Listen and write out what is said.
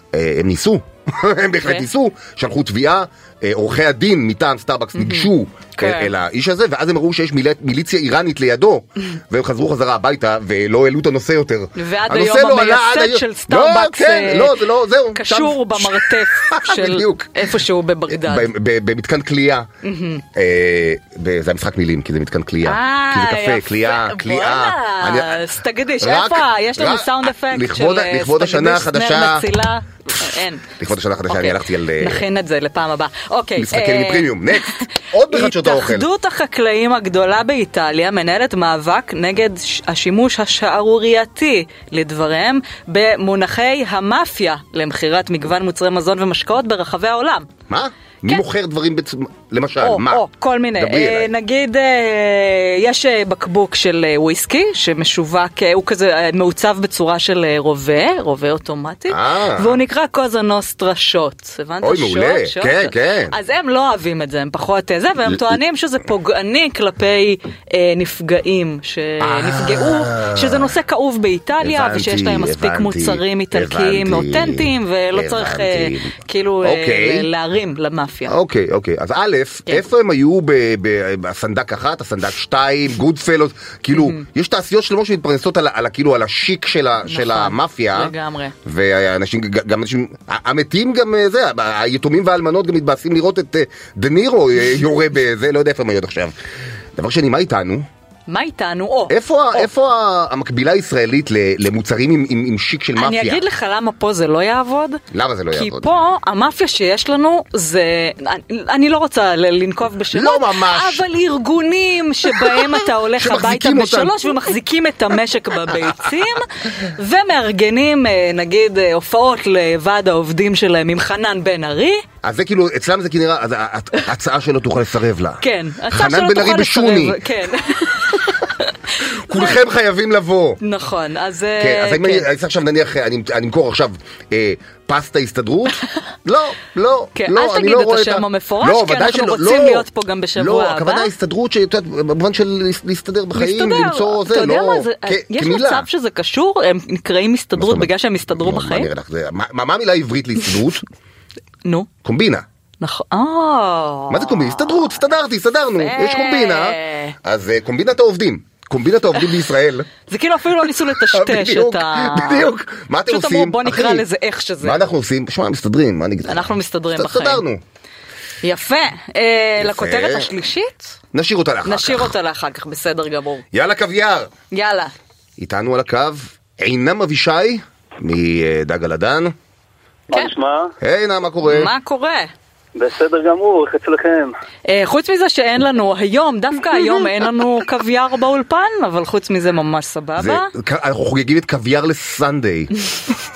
אה, הם ניסו, הם בהחלט כן. ניסו, שלחו תביעה, אה, עורכי הדין מטעם סטארבקס ניגשו כן. אה, אל האיש הזה, ואז הם ראו שיש מיל- מיליציה איראנית לידו, והם חזרו חזרה הביתה ולא העלו את הנושא יותר. ועד הנושא היום לא עלה המייסד עד היום- של סטארבקס, לא, אה, כן, לא, זה לא, זהו. שם- קשור במרתף של בדיוק. איפשהו בבגדד. ב- ב- במתקן כליאה, אה, ב- זה המשחק מילים, כי זה מתקן כליאה, אה, כי זה קפה, יפה. כליאה, בואנה, כליאה. אני- סטגדיש, רק- איפה? ה- יש לנו רק- סאונד אפקט של לכבוד ה- אה, לכבוד השנה סטגדיש, סנר החדשה, מצילה. אין. לכבוד השנה החדשה, אני אוקיי. הלכתי על, אה, נכין את זה לפעם הבאה. אוקיי. משחקי אה, מיני פרימיום, נקסט, עוד בחדשות האוכל. התאחדות החקלאים הגדולה באיטליה מנהלת מאבק נגד ש- השימוש השערורייתי, לדבריהם, במונחי המאפיה למכירת מגוון מוצרי מזון ומשקאות ברחבי העולם. מה? מי כן. מוכר דברים, בצ- למשל, או, אה, מה? או, כל מיני. דברי אה, אליי. נגיד, אה, יש אה, בקבוק של אה, וויסקי, שמשווק, אה, הוא כזה אה, מעוצב בצורה של אה, רובה, רובה אוטומטי, אה. והוא נקרא קוזה נוסטרה שוט. הבנת? אוי, שוט, מעולה. שוט. כן, כן. אז הם לא אוהבים את זה, הם פחות אה, זה, והם ל- טוענים שזה פוגעני כלפי אה, נפגעים שנפגעו, אה. שזה נושא כאוב באיטליה, הבנתי, וששיש להם מספיק הבנתי, מוצרים איטלקיים הבנתי, אותנטיים, ולא צריך אה, הבנתי. כאילו אה, אוקיי. להרים למאפיה. אוקיי, אוקיי, אז א', כן. איפה הם היו ב- ב- בסנדק אחת, הסנדק שתיים, גוד פלוס, כאילו, יש תעשיות שלמות שמתפרנסות על ה- על ה- כאילו, על השיק של ה- של המאפיה. נכון, לגמרי. ואנשים, ג- גם אנשים, ה- המתים גם אה, זה, ה- היתומים והאלמנות גם מתבאסים לראות את אה, דה נירו אה, יורה בזה, לא יודע איפה הם היו עד עכשיו. דבר שני, מה איתנו? מה איתנו? או. איפה, או. ה- איפה ה- המקבילה הישראלית ל- למוצרים עם, עם, עם שיק של מאפיה? אני אגיד לך למה פה זה לא יעבוד. למה זה לא כי יעבוד? פה המאפיה שיש לנו זה, אני- אני לא רוצה ל- לנקוב בשמות, לא ממש. אבל ארגונים שבהם אתה הולך הביתה שמחזיקים אותנו. בשלוש ומחזיקים את המשק בביצים, ומארגנים אה, נגיד אה, הופעות לוועד העובדים שלהם עם חנן בן ארי. אז זה כאילו, אצלם זה כנראה, אז ה- ההצעה שלא תוכל לסרב לה. כן, הצעה שלא חנן בן ארי תוכל בשוני, לסרב, כן, כולכם חייבים לבוא. נכון, אז... אה, כן, אז אם אני כן. אני צריך עכשיו נניח, אה, אני אני אמכור עכשיו אה, פסטה הסתדרות? לא, לא, כן, לא, אל אני תגיד לא את רואה השם ה- המפורש, לא, כי ודאי אנחנו שלא, רוצים לא. להיות פה גם בשבוע לא, הבא. הכוונה ההסתדרות, שאת יודעת, במובן של להס- להסתדר בחיים, להסתדר. למצוא זה, אתה יודע לא, מה זה, כ- יש כמילה. מצב שזה קשור, הם נקראים מה זאת הסתדרות אומרת? בגלל שהם הסתדרו לא, מה בחיים? נראה לך? זה- מה- מה מה המילה העברית להסתדרות? נו, קומבינה. נכון, אה. מה זה קומבינה? הסתדרות, הסתדרתי, הסתדרנו, יפה. יש קומבינה. אז אה, קומבינת העובדים. קומבינת העובדים בישראל. אה, זה כאילו אפילו לא ניסו לטשטש בדיוק, את ה... בדיוק. מה אתם פשוט עושים? אמרו, בוא נקרא אחי, לזה איך שזה. מה אנחנו עושים? שמע, מסתדרים, מה אני אגיד לך? אנחנו מסתדרים הסת- בחיים. הסתדרנו. יפה. אה, יפה. לכותרת השלישית? נשאיר אותה לאחר נשאיר כך. אותה לאחר כך, בסדר גמור. יאללה קוויאר. יאללה. איתנו על הקו עינם אבישי מדג על הדן. מה כן. נשמע? היי עינם, מה קורה? מה קורה? בסדר גמור, איך אצלכם? אה, חוץ מזה שאין לנו היום, דווקא היום אין לנו קוויאר באולפן, אבל חוץ מזה ממש זה- סבבה. אנחנו חוגגים את קוויאר לסנדיי.